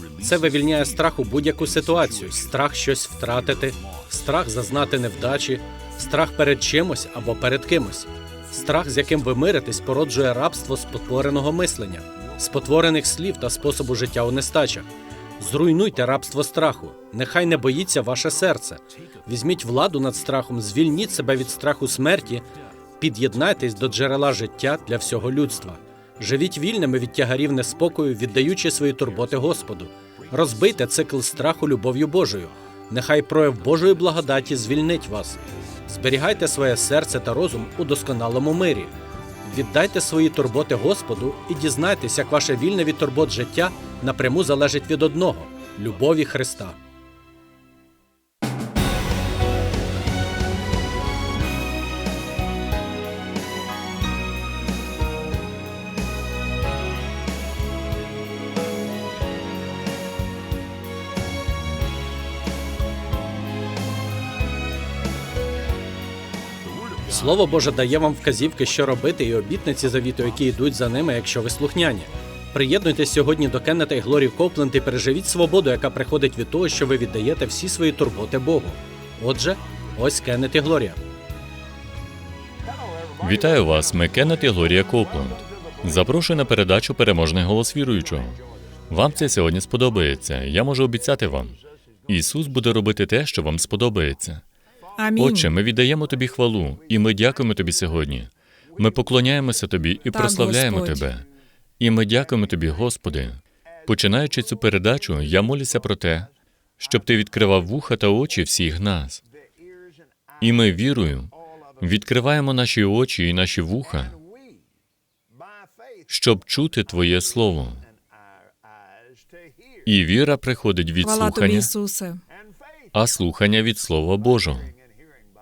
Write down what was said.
Це вивільняє страх у будь-яку ситуацію, страх щось втратити, страх зазнати невдачі, страх перед чимось або перед кимось. Страх, з яким ви миритесь, породжує рабство спотвореного мислення, спотворених слів та способу життя у нестачах. Зруйнуйте рабство страху. Нехай не боїться ваше серце. Візьміть владу над страхом, звільніть себе від страху смерті, під'єднайтесь до джерела життя для всього людства. Живіть вільними від тягарів неспокою, віддаючи свої турботи Господу. Розбийте цикл страху любов'ю Божою. Нехай прояв Божої благодаті звільнить вас. Зберігайте своє серце та розум у досконалому мирі. Віддайте свої турботи Господу і дізнайтесь, як ваше вільне від турбот життя напряму залежить від одного любові Христа. Слово Боже дає вам вказівки, що робити, і обітниці завіту, які йдуть за ними, якщо ви слухняні. Приєднуйтесь сьогодні до Кеннета і Глорі Копленд і переживіть свободу, яка приходить від того, що ви віддаєте всі свої турботи Богу. Отже, ось Кеннет і Глорія. Вітаю вас, ми Кеннет і Глорія Копленд. Запрошую на передачу Переможний голос віруючого. Вам це сьогодні сподобається. Я можу обіцяти вам. Ісус буде робити те, що вам сподобається. Амінь. Отче, ми віддаємо тобі хвалу, і ми дякуємо тобі сьогодні. Ми поклоняємося тобі і Так, прославляємо Господь. тебе. І ми дякуємо тобі, Господи. Починаючи цю передачу, я молюся про те, щоб ти відкривав вуха та очі всіх нас. І ми вірою відкриваємо наші очі і наші вуха, щоб чути Твоє Слово. І віра приходить від Хвала тобі, слухання, Ісусе. а слухання від Слова Божого.